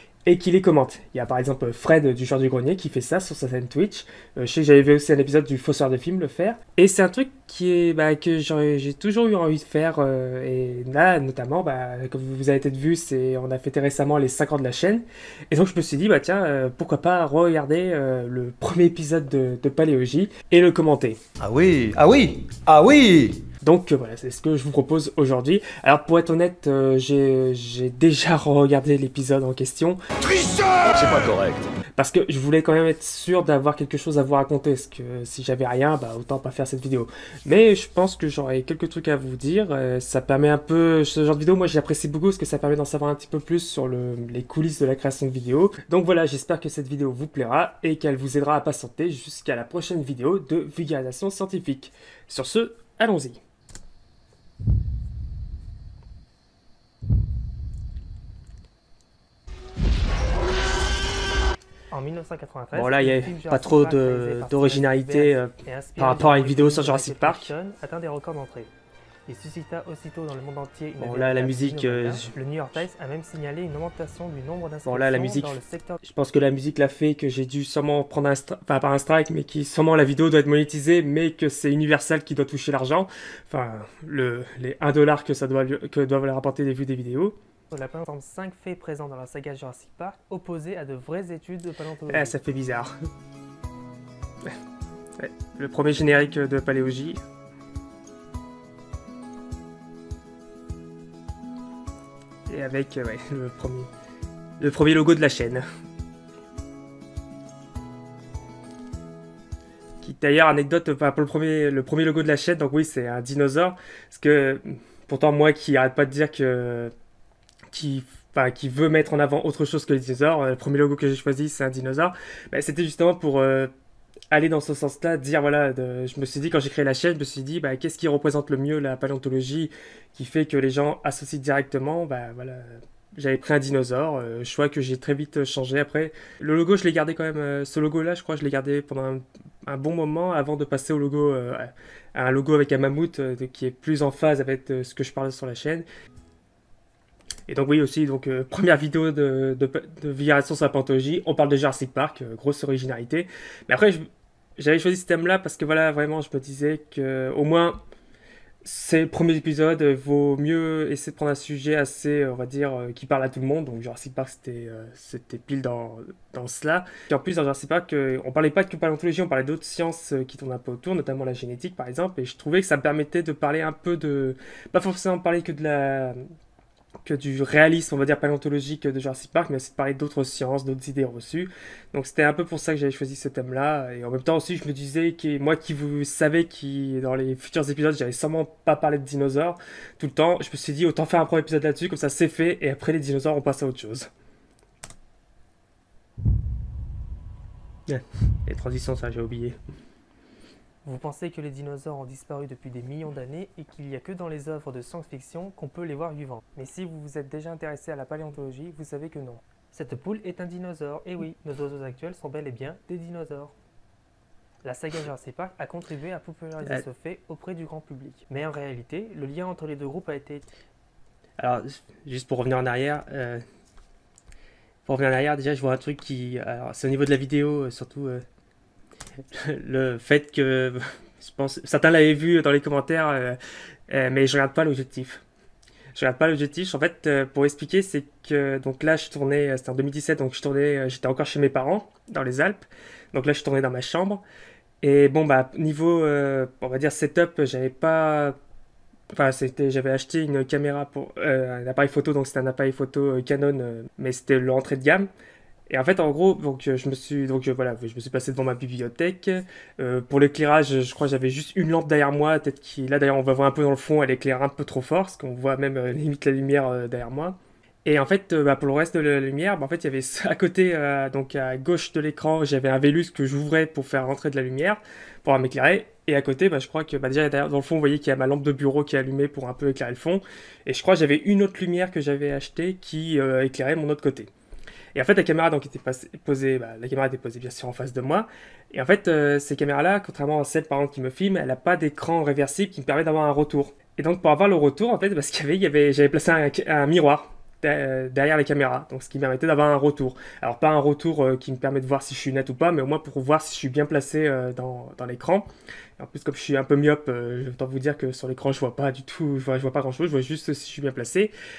et qui les commente. Il y a par exemple Fred du genre du grenier qui fait ça sur sa chaîne Twitch. Euh, je sais que j'avais vu aussi un épisode du Fausseur de film le faire. Et c'est un truc qui est, bah, que j'ai toujours eu envie de faire. Euh, et là, notamment, bah, comme vous avez peut-être vu, on a fêté récemment les 5 ans de la chaîne. Et donc je me suis dit, bah tiens, euh, pourquoi pas regarder le premier épisode de, de Paléogie et le commenter. Ah oui, ah oui, ah oui donc euh, voilà, c'est ce que je vous propose aujourd'hui. Alors pour être honnête, euh, j'ai déjà regardé l'épisode en question. Tricheur C'est pas correct. Parce que je voulais quand même être sûr d'avoir quelque chose à vous raconter. Parce que si j'avais rien, bah autant pas faire cette vidéo. Mais je pense que j'aurais quelques trucs à vous dire. Euh, ça permet un peu... Ce genre de vidéo, moi j'apprécie beaucoup parce que ça permet d'en savoir un petit peu plus sur les coulisses de la création de vidéos. Donc voilà, j'espère que cette vidéo vous plaira et qu'elle vous aidera à patienter jusqu'à la prochaine vidéo de vulgarisation scientifique. Sur ce, allons-y. En 1993, bon là il n'y a pas trop d'originalité euh, par rapport à une vidéo sur Jurassic Park. atteint des records d'entrée. Il suscita aussitôt dans le monde entier une bon là la musique euh, le New York Times a même signalé une augmentation du nombre d'inscriptions bon, là, la musique, dans le secteur je pense que la musique l'a fait que j'ai dû sûrement prendre un enfin pas un strike mais qui sûrement la vidéo doit être monétisée mais que c'est Universal qui doit toucher l'argent enfin le les 1 dollar que ça doit que doivent leur rapporter des vues des vidéos la paléontologie 5 faits présents dans la saga Jurassic Park opposés à de vraies études de paléontologie. Eh, ça fait bizarre. le premier générique de paléogie. Et avec ouais, le, premier, le premier logo de la chaîne. D'ailleurs, anecdote, pour le premier, le premier logo de la chaîne, donc oui, c'est un dinosaure. Parce que pourtant, moi qui arrête pas de dire que qui, qui veut mettre en avant autre chose que les dinosaures. Euh, le premier logo que j'ai choisi, c'est un dinosaure. mais C'était justement pour euh, aller dans ce sens-là, dire voilà, je me suis dit quand j'ai créé la chaîne, je me suis dit bah, qu'est-ce qui représente le mieux la paléontologie qui fait que les gens associent directement. Bah voilà, j'avais pris un dinosaure, euh, choix que j'ai très vite changé après. Le logo, je l'ai gardé quand même, ce logo-là, je crois, je l'ai gardé pendant un, bon moment avant de passer au logo, à un logo avec un mammouth qui est plus en phase avec ce que je parle sur la chaîne. Et donc oui aussi, donc euh, première vidéo de, de, sur la pantologie, on parle de Jurassic Park, euh, grosse originalité. Mais après, j'avais choisi ce thème-là parce que voilà, vraiment, je me disais que au moins, c'est le premier épisode, vaut mieux essayer de prendre un sujet assez, on va dire, euh, qui parle à tout le monde. Donc Jurassic Park, c'était c'était pile dans, dans cela. Et en plus, dans Jurassic Park, on parlait pas que paléontologie, on parlait d'autres sciences qui tournent un peu autour, notamment la génétique par exemple. Et je trouvais que ça me permettait de parler un peu de... Pas forcément parler que de la que du réalisme, on va dire, paléontologique de Jurassic Park, mais aussi de parler d'autres sciences, d'autres idées reçues. Donc c'était un peu pour ça que j'avais choisi ce thème-là. Et en même temps aussi, je me disais que moi qui vous savez qui dans les futurs épisodes, j'avais sûrement pas parlé de dinosaures tout le temps, je me suis dit autant faire un premier épisode là-dessus, comme ça c'est fait, et après les dinosaures, on passe à autre chose. Les transitions, ça j'ai oublié. Vous pensez que les dinosaures ont disparu depuis des millions d'années et qu'il n'y a que dans les œuvres de science-fiction qu'on peut les voir vivants. Mais si vous vous êtes déjà intéressé à la paléontologie, vous savez que non. Cette poule est un dinosaure, et oui, nos oiseaux actuels sont bel et bien des dinosaures. La saga Jurassic Park a contribué à populariser ce fait auprès du grand public. Mais en réalité, le lien entre les deux groupes a été... Alors, juste pour revenir en arrière, euh, pour revenir en arrière, déjà, je vois un truc qui... Alors, c'est au niveau de la vidéo, euh, surtout... Le fait que je pense certains l'avaient vu dans les commentaires, euh, euh, mais je regarde pas l'objectif. Je regarde pas l'objectif. En fait, euh, pour expliquer, c'est que donc là, je tournais, c'était en 2017, donc je tournais, j'étais encore chez mes parents dans les Alpes. Donc là, je tournais dans ma chambre. Et bon, bah niveau, on va dire setup, j'avais pas Enfin, c'était, j'avais acheté une caméra pour un appareil photo, donc c'était un appareil photo Canon, mais c'était l'entrée de gamme. Et en fait, en gros, donc euh, je me suis donc euh, voilà, je me suis passé devant ma bibliothèque. Euh, pour l'éclairage, je crois que j'avais juste une lampe derrière moi, peut-être qui là d'ailleurs on va voir un peu dans le fond, elle éclaire un peu trop fort, parce qu'on voit même limite la lumière derrière moi. Et en fait, bah, pour le reste de la lumière, bah, en fait, il y avait à côté, donc à gauche de l'écran, j'avais un Vélus que j'ouvrais pour faire rentrer de la lumière, pour m'éclairer. Et à côté, bah, je crois que bah, déjà dans le fond, vous voyez qu'il y a ma lampe de bureau qui est allumée pour un peu éclairer le fond. Et je crois que j'avais une autre lumière que j'avais achetée qui éclairait mon autre côté. Et en fait, la caméra donc était posée, bah, la caméra était posée bien sûr en face de moi. Et en fait, euh, ces caméras-là, contrairement à celles par exemple qui me filment, elle n'a pas d'écran réversible qui me permet d'avoir un retour. Et donc pour avoir le retour, en fait, parce qu'il y avait, j'avais placé un, miroir derrière les caméras, donc ce qui me permettait d'avoir un retour. Alors pas un retour euh, qui me permet de voir si je suis net ou pas, mais au moins pour voir si je suis bien placé euh, dans, l'écran. En plus, comme je suis un peu myope, je vais vous dire que sur l'écran, je vois pas du tout, je vois, je vois pas grand-chose, je vois juste si je suis bien placé.